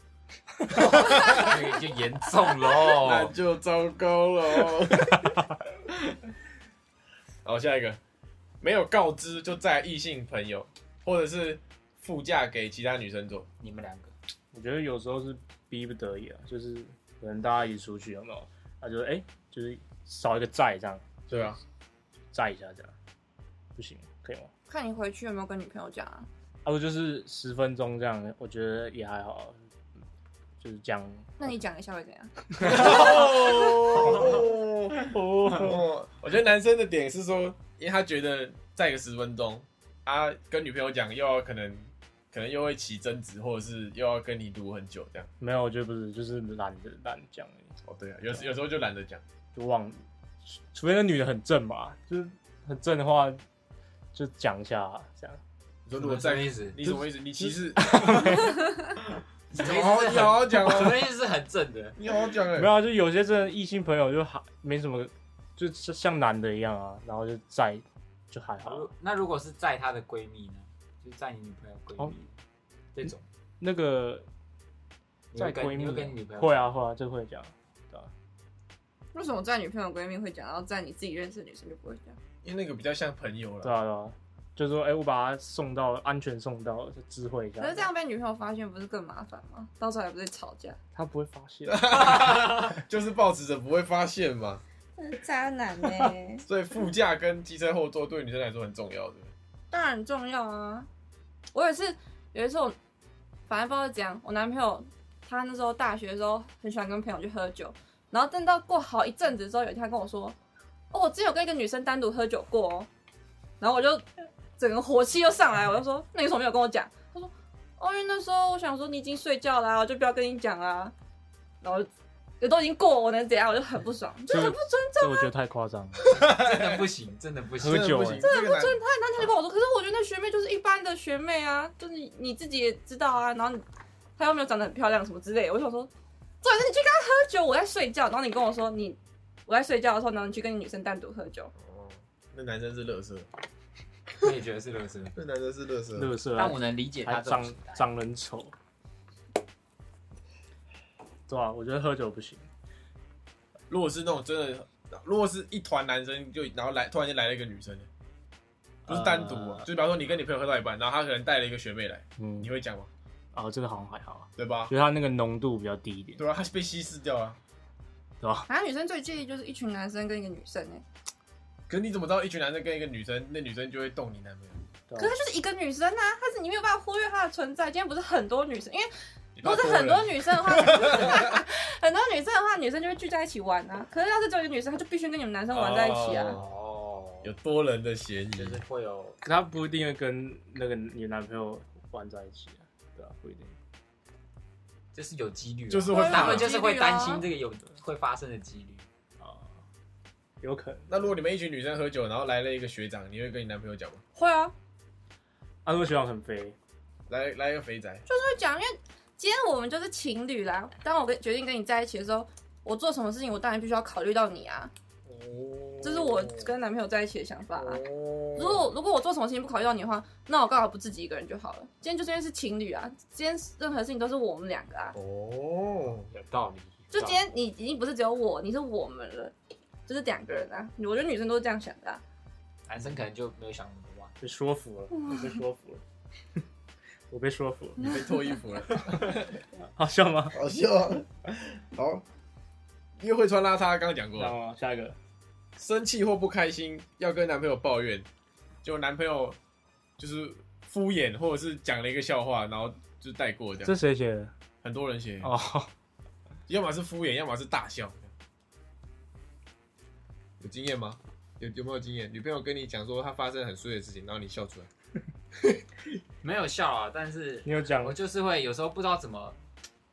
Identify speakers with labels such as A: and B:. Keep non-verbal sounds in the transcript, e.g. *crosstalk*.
A: *laughs* 这个就严重哦
B: 那
A: 喽。
B: 就糟糕了哦。 *laughs* 好，下一个，没有告知就在异性朋友，或者是副驾给其他女生坐。
A: 你们两个
C: 我觉得有时候是逼不得已啊，就是可能大家一起出去有没有？他就哎、就是少一个债这样，
B: 对啊，
C: 债一下这样，不行，可以吗？
D: 看你回去有没有跟女朋友讲啊？
C: 啊，我就是十分钟这样，我觉得也还好，就是这样。
D: 那你讲一啊下会怎样？
B: *laughs* 哦
C: 哦，
B: 哦，我觉得男生的点是说，因为他觉得再个十分钟，他跟女朋友讲又要可能可能又会起争执，或者是又要跟你撸很久这样。
C: *laughs* 没有，我觉得不是，就是懒得懒得讲而已，
B: 哦，对啊，有时有时候就懒得讲。
C: 就忘了。除非那女的很正嘛，就是很正的话，就讲一下啊这样。
B: 你说如果在
A: 什么意思
B: 你什么意思？你歧视？
A: 什么
B: 你
A: 意
B: 好好
A: 思是
B: 你好好讲
A: 很？什
B: 啊！
A: 么意思是很正的？
B: 你好好讲哎
C: 没。有、啊，就有些真的异性朋友就还没什么，就像像男的一样啊，然后就在就还好。
A: 如那如果是在她的闺蜜呢？就是在你女朋友闺
C: 哦
A: 蜜、这种，
C: 那个
A: 你
C: 在
A: 会跟
C: 闺蜜
A: 你会跟你女朋友
C: 会啊会啊，这会讲，对啊
D: 为什么在女朋友闺蜜会讲，然后在你自己认识的女生就不会讲？
B: 因为那个比较像朋友
C: 对
B: 了。
C: 啊
A: 嗯
C: 对啊，就说哎、我把她送到安全送到，就知会一下。
D: 可是这样被女朋友发现不是更麻烦吗？到时候还不是吵架？
C: 她不会发
D: *laughs*
C: 现。
B: 就是保持着不会发现嘛。
D: 这是渣男欸呢、
B: 所以副驾跟机车后座对女生来说很重要的。
D: 当然很重要啊。我也是有一次我，反正不知道怎样，我男朋友他那时候大学的时候很喜欢跟朋友去喝酒，然后等到过好一阵子之后，有一天他跟我说：“哦，我之前有跟一个女生单独喝酒过哦。”然后我就整个火气又上来，我就说：“那你为什么没有跟我讲？”他说：“哦，因为那时候我想说你已经睡觉啦、我就不要跟你讲啦、然后也都已经过，我能怎样？我就很不爽，就很不尊啊
C: 这我觉得太夸张了。
A: 真的不行，真的不行
C: 喝。
B: 真的
C: 酒
B: 不
C: 欸
B: 行，这个男
D: 他那他就跟我说，可是我觉得那学妹就是一般的学妹啊，就是你你自己也知道啊，然后你她又没有长得很漂亮什么之类的。我想说，重点是你去跟她喝酒，我在睡觉，然后你跟我说你我在睡觉的时候，然后你去跟你女生单独喝酒，
B: 哦那男生是乐色，
A: 我也觉得是乐色，
B: 那男生是乐色。
C: 乐色啊，
A: 但我能理解
C: 还
A: 她这种
C: 长
A: 心态
C: 长人丑，对啊，我觉得喝酒不行，
B: 如果是那种真的，如果是一团男生就然后来突然间来了一个女生，不是单独啊，
C: 呃
B: 就比方说你跟你朋友喝到一半，然后他可能带了一个学妹来，
C: 嗯
B: 你，会讲吗？
C: 啊，这个好像还好，
B: 对吧？
C: 觉得它那个浓度比较低一点，
B: 对啊，他被稀释掉了。
C: 对吧？
D: 然后女生最介意就是一群男生跟一个女生哎、
B: 可是你怎么知道一群男生跟一个女生，那女生就会动你男朋友？
D: 可是她就是一个女生啊，她是你没有办法忽略她的存在。今天不是很多女生，因为
B: 你
D: 如
B: 怕
D: 果是
B: 人
D: 很多女 *laughs* 生的话，很多女生的话，女生就会聚在一起玩啊。可是要是只有一个女生，她就必须跟你们男生玩在一起啊。
B: 哦
A: 哦，
B: 有多人的嫌疑
A: 就，是会有
C: 可他不一定会跟那个你男朋友玩在一起啊，对啊，不一定。
A: 就是有几率啊，
B: 就是会
A: 他
B: 怕
A: 们就是会担心
D: 啊
A: 这个有会发生的几率。
C: 啊，有可能。
B: 那如果你们一群女生喝酒，然后来了一个学长，你会跟你男朋友讲吗？
D: 会啊，
C: 啊，如果学长很肥，
B: 来来一个肥宅，
D: 会讲，因为今天我们就是情侣啦。当我跟决定跟你在一起的时候，我做什么事情，我当然必须要考虑到你啊。
B: 哦
D: 这是我跟男朋友在一起的想法啊。
B: 哦
D: 如果如果我做什么事情不考虑到你的话，那我刚好不自己一个人就好了。今天就是因为是情侣啊，今天任何事情都是我们两个啊。
B: 哦，
A: 有道理，
D: 就今天你已经不是只有我，你是我们了，就是两个人啊。我觉得女生都是这样想的、啊。
A: 男生可能就没有想那么多吧。啊
C: 被说服了，我被说服了， *laughs* 我被说服了，
B: 你被脱衣服了，
C: 好笑吗？
B: 好笑啊。好，约会穿邋遢，刚刚讲过
C: 然
B: 了，
C: 后下一个，
B: 生气或不开心要跟男朋友抱怨，就男朋友就是敷衍，或者是讲了一个笑话，然后就带过这
C: 这
B: 样。
C: 谁写的？
B: 很多人写，
C: 哦，
B: 要么是敷衍，要么是大笑。有经验吗？有有没有经验？女朋友跟你讲说她发生很衰的事情，然后你笑出来，
A: 没有笑啊，但是
C: 你有讲
A: 我就是会有时候不知道怎么，